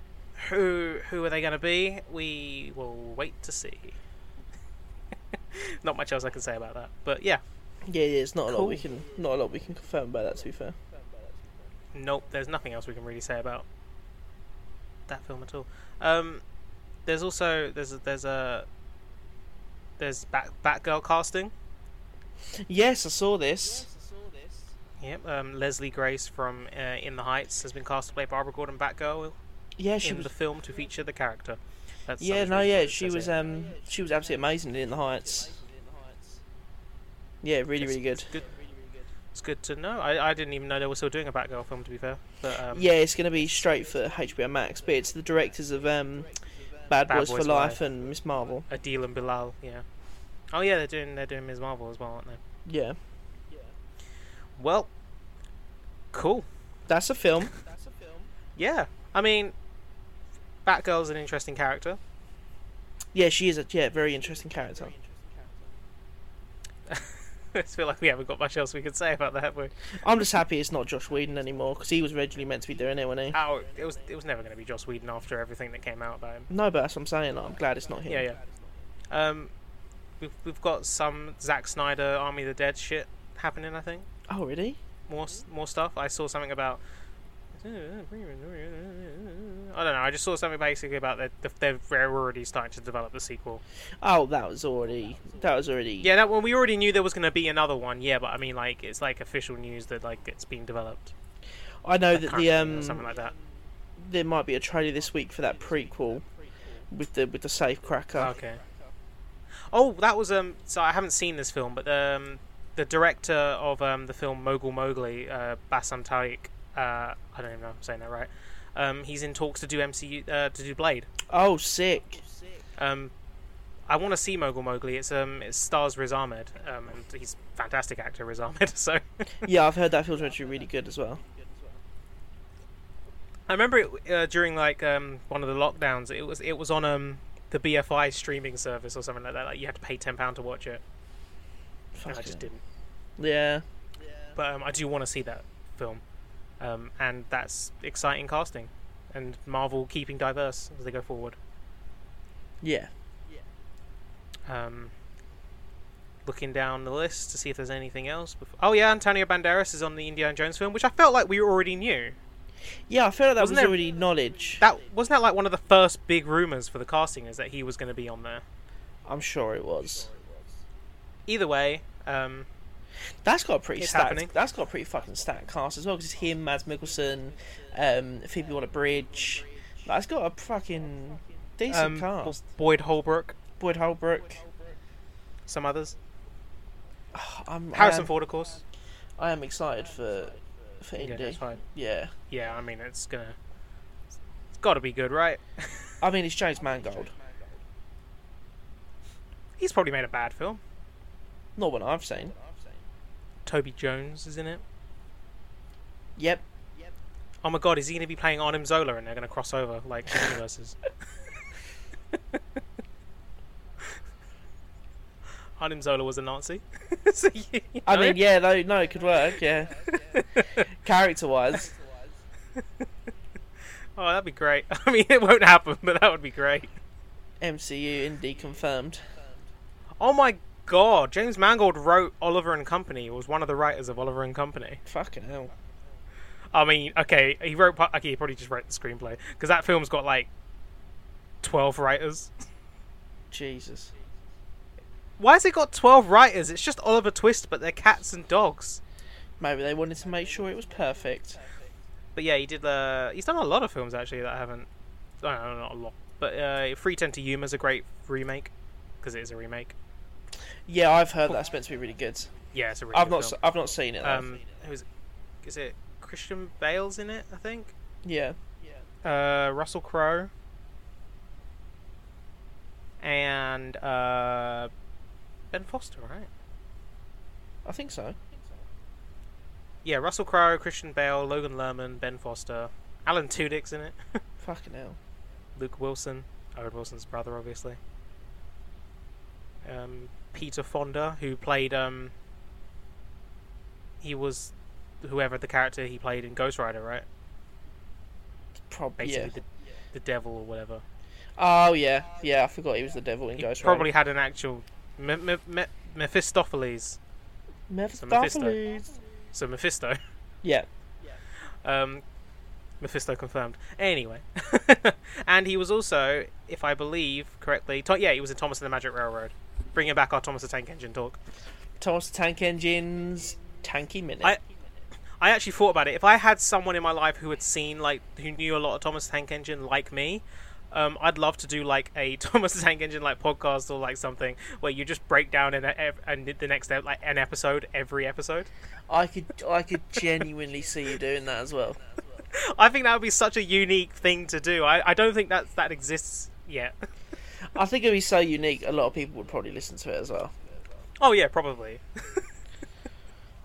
Who who are they gonna be? We will wait to see. Not much else I can say about that. But yeah, Yeah, yeah, it's not a lot we Cool. can not a lot we can confirm about that to be fair. nope, there's nothing else we can really say about that film at all. Um, there's also there's a, there's a there's Bat Batgirl casting. Yes, I saw this. Yep, um, Leslie Grace from uh, In the Heights has been cast to play Barbara Gordon Batgirl Yeah, she in was the film to feature the character. That's Yeah, that's no, really yeah, what it she says was here. um she was absolutely amazing in the heights. Yeah, really, really good. It's good. It's good to know. I, I didn't even know they were still doing a Batgirl film. To be fair, but um, Yeah, it's going to be straight for HBO Max, but it's the directors of um, Bad, Bad Boys, Boys for for Life Life. and Miss Marvel. Adil and Bilal. Yeah. Oh yeah, they're doing they're doing Ms Marvel as well, aren't they? Yeah, Well, cool. that's a film. Yeah, I mean, Batgirl's an interesting character. Yeah, she is a yeah very interesting character. I just feel like we haven't got much else we could say about that. Have we? I'm just happy it's not Josh Whedon anymore because he was originally meant to be doing it, wasn't he? Oh, it was it was never going to be Joss Whedon after everything that came out about him. No, but that's what I'm saying. like, I'm glad it's not him. Yeah, yeah. Um, we've we've got some Zack Snyder Army of the Dead shit happening. I think Oh, really? more s- more stuff. I saw something about. I don't know. I just saw something basically about that they're, they're already starting to develop the sequel. Oh, that was already that was already. Yeah, that one we already knew there was going to be another one. Yeah, but I mean, like it's like official news that like it's being developed. I know I that can't the remember, um something like that. there might be a trailer this week for that prequel with the with the safe cracker. Okay. Oh, that was um. So I haven't seen this film, but um, the director of um the film Mogul Mowgli, uh, Bassam Tariq. Uh, I don't even know if I'm saying that right. Um, he's in talks to do MCU uh, to do Blade. Oh, sick. Um, I want to see Mogul Mowgli. It's um, it stars Riz Ahmed, um, and he's a fantastic actor Riz Ahmed. So Yeah, I've heard that film's actually really good as well. I remember it uh, during like um, one of the lockdowns. It was it was on um the BFI streaming service or something like that. Like you had to pay ten pound to watch it. and I just Fucking- didn't. Yeah. But um, I do want to see that film, um, and that's exciting casting, and Marvel keeping diverse as they go forward. Yeah. Um, looking down the list to see if there's anything else. Before... Oh yeah, Antonio Banderas is on the Indiana Jones film, which I felt like we already knew. Yeah, I feel like that Wasn't was there- already knowledge. That wasn't that like one of the first big rumors for the casting is that he was going to be on there. I'm sure it was. Either way, um, That's got a pretty It's stacked. happening. That's got a pretty fucking stacked cast as well because it's him, Mads Mikkelsen, um, Phoebe Waller-Bridge. That's got a fucking um, decent cast. Boyd Holbrook, Boyd Holbrook, some others, I'm, I Harrison am, Ford, of course. I am excited for for Yeah, Indy. that's fine. Yeah, Yeah, I mean it's gonna, it's got to be good, right? I mean it's James Mangold. He's probably made a bad film. Not one I've seen. Toby Jones is in it. Yep. Oh my god, is he going to be playing Arnim Zola and they're going to cross over like universes? Arnim Zola was a Nazi. so you, you I know? mean, yeah, no, no, it could work. Yeah. Character-wise, Oh, that'd be great. I mean, it won't happen, but that would be great. MCU Indy confirmed. Oh my god, James Mangold wrote Oliver and Company. Was one of the writers of Oliver and Company. Fucking hell. I mean, okay, he wrote. pa- Okay, he probably just wrote the screenplay because that film's got like twelve writers. Jesus. Why has it got twelve writers? It's just Oliver Twist, but they're cats and dogs. Maybe they wanted to make sure it was perfect. But yeah, he did the. He's done a lot of films actually that I haven't. I don't know, not a lot. But uh, Free Ten to Yuma is a great remake because it is a remake. Yeah, I've heard that's meant to be really good. Yeah, it's a. Really I've good not, Film. s- I've not seen it. though. Um, who's? Is it Christian Bale's in it? I think. yeah, Uh, Russell Crowe. And uh, Ben Foster, right? I think so. Yeah, Russell Crowe, Christian Bale, Logan Lerman, Ben Foster, Alan Tudyk's in it. Fucking hell. Luke Wilson, Owen Wilson's brother, obviously. Um, Peter Fonda, who played um, he was whoever the character he played in Ghost Rider, right? Probably. Basically, Yeah. the, the devil or whatever. Oh yeah, yeah. I forgot he was the devil in He Ghost probably had an actual me- me- me- Mephistopheles, Rider. so Mephisto. Mephistopheles. so Mephisto. Yeah. Um, Mephisto confirmed. Anyway, and he was also, if I believe correctly, to- yeah, he was in Thomas and the Magic Railroad. Bringing back our Thomas the Tank Engine talk. Thomas the Tank Engine's Tanky Minute. I- I actually thought about it. If I had someone in my life who had seen like who knew a lot of Thomas the Tank Engine like me, um, I'd love to do like a Thomas the Tank Engine like podcast or like something where you just break down in a, and the next ep- like an episode every episode. I could, I could genuinely see you doing that as well. I think that would be such a unique thing to do. I, I don't think that that exists yet. I think it'd be so unique. A lot of people would probably listen to it as well. Oh yeah, probably.